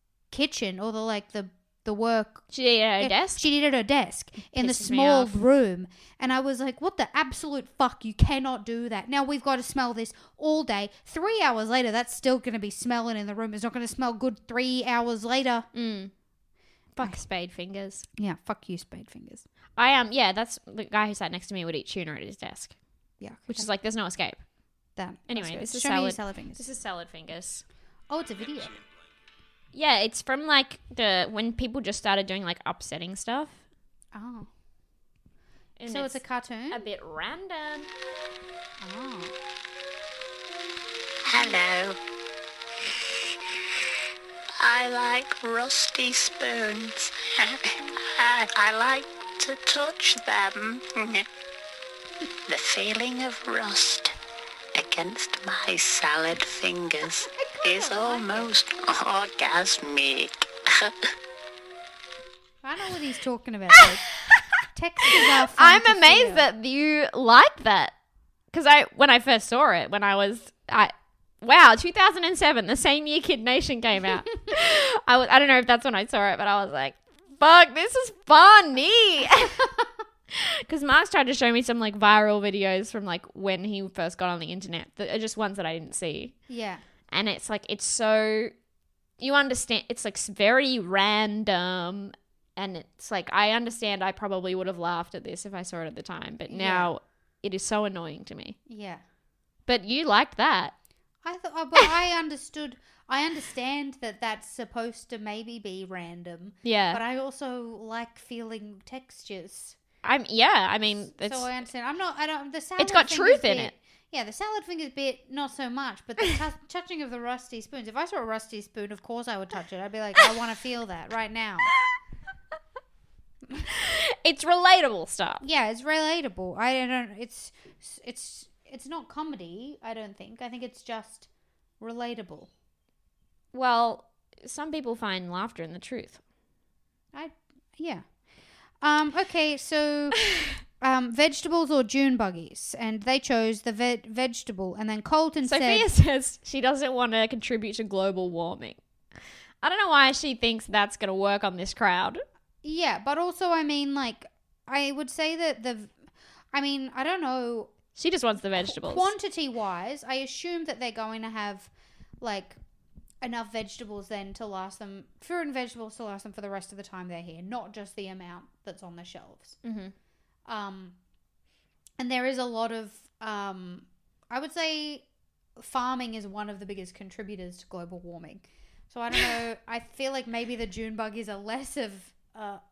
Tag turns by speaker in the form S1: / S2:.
S1: kitchen or the like the the work
S2: She ate at her
S1: it-
S2: desk.
S1: She did it at her desk in the
S2: Pisses me
S1: small
S2: off.
S1: room. And I was like, what the absolute fuck? You cannot do that. Now we've got to smell this all day. Three hours later, that's still going to be smelling in the room. It's not going to smell good three hours later.
S2: mm. Fuck spade fingers.
S1: Yeah, fuck you, spade fingers.
S2: I am. Um, yeah, that's the guy who sat next to me would eat tuna at his desk,
S1: Yeah.
S2: which is like there's no escape.
S1: that.
S2: Anyway,
S1: That's
S2: this
S1: good.
S2: is
S1: Show me your
S2: salad.
S1: salad fingers.
S2: This is salad fingers.
S1: oh, it's a video.
S2: Yeah, it's from like the when people just started doing like upsetting stuff.
S1: Oh.
S2: And
S1: so it's, a cartoon?
S2: a bit random.
S1: oh.
S3: Hello. I like rusty spoons. I, I like to touch them. the feeling of rust against my salad fingers is almost orgasmic.
S1: I know what he's talking about. Like, text is our
S2: I'm
S1: frontier.
S2: amazed that you like that because I when I first saw it when I was I wow 2007 the same year Kid Nation came out. I was I don't know if that's when I saw it, but I was like, fuck, this is funny. Because Mark's tried to show me some like viral videos from like when he first got on the internet, that are just ones that I didn't see,
S1: Yeah.
S2: and it's like it's so you understand it's like s- very random and it's like i understand i probably would have laughed at this if i saw it at the time but
S1: Yeah.
S2: now it is so annoying to me
S1: Yeah.
S2: but you liked that
S1: I thought, oh, but I understood. I understand that that's supposed to maybe be random,
S2: yeah
S1: but I also like feeling textures.
S2: I, am yeah i mean it's
S1: so I understand. I'm not. I don't. The salad.
S2: got
S1: fingers
S2: truth in
S1: bit-
S2: it.
S1: Yeah, the salad fingers bit not so much, but the tou touching of the rusty spoons. If I saw a rusty spoon, of course I would touch it. I'd be like, I want to feel that right now.
S2: it's relatable stuff
S1: Yeah, it's relatable. I don't. It's it's it's not comedy. I don't think. I think it's just relatable.
S2: well some people find laughter in the truth
S1: I yeah. Um, okay, so um, vegetables or June buggies, and they chose the ve- vegetable, and then Colton
S2: sophia
S1: said,
S2: says she doesn't want to contribute to global warming i don't know why she thinks that's going to work on this crowd
S1: "Yeah, but also, I mean, like, I would say that the, I mean, I don't know
S2: she just wants the vegetables
S1: quantity wise. I assume that they're going to have like enough vegetables then to last them fruit and vegetables to last them for the rest of the time they're here, not just the amount that's on the shelves.
S2: mm-hmm.
S1: Um, and there is a lot of, um, I would say, farming is one of the biggest contributors to global warming. So I don't know. I feel like maybe the June buggies are less of. Uh,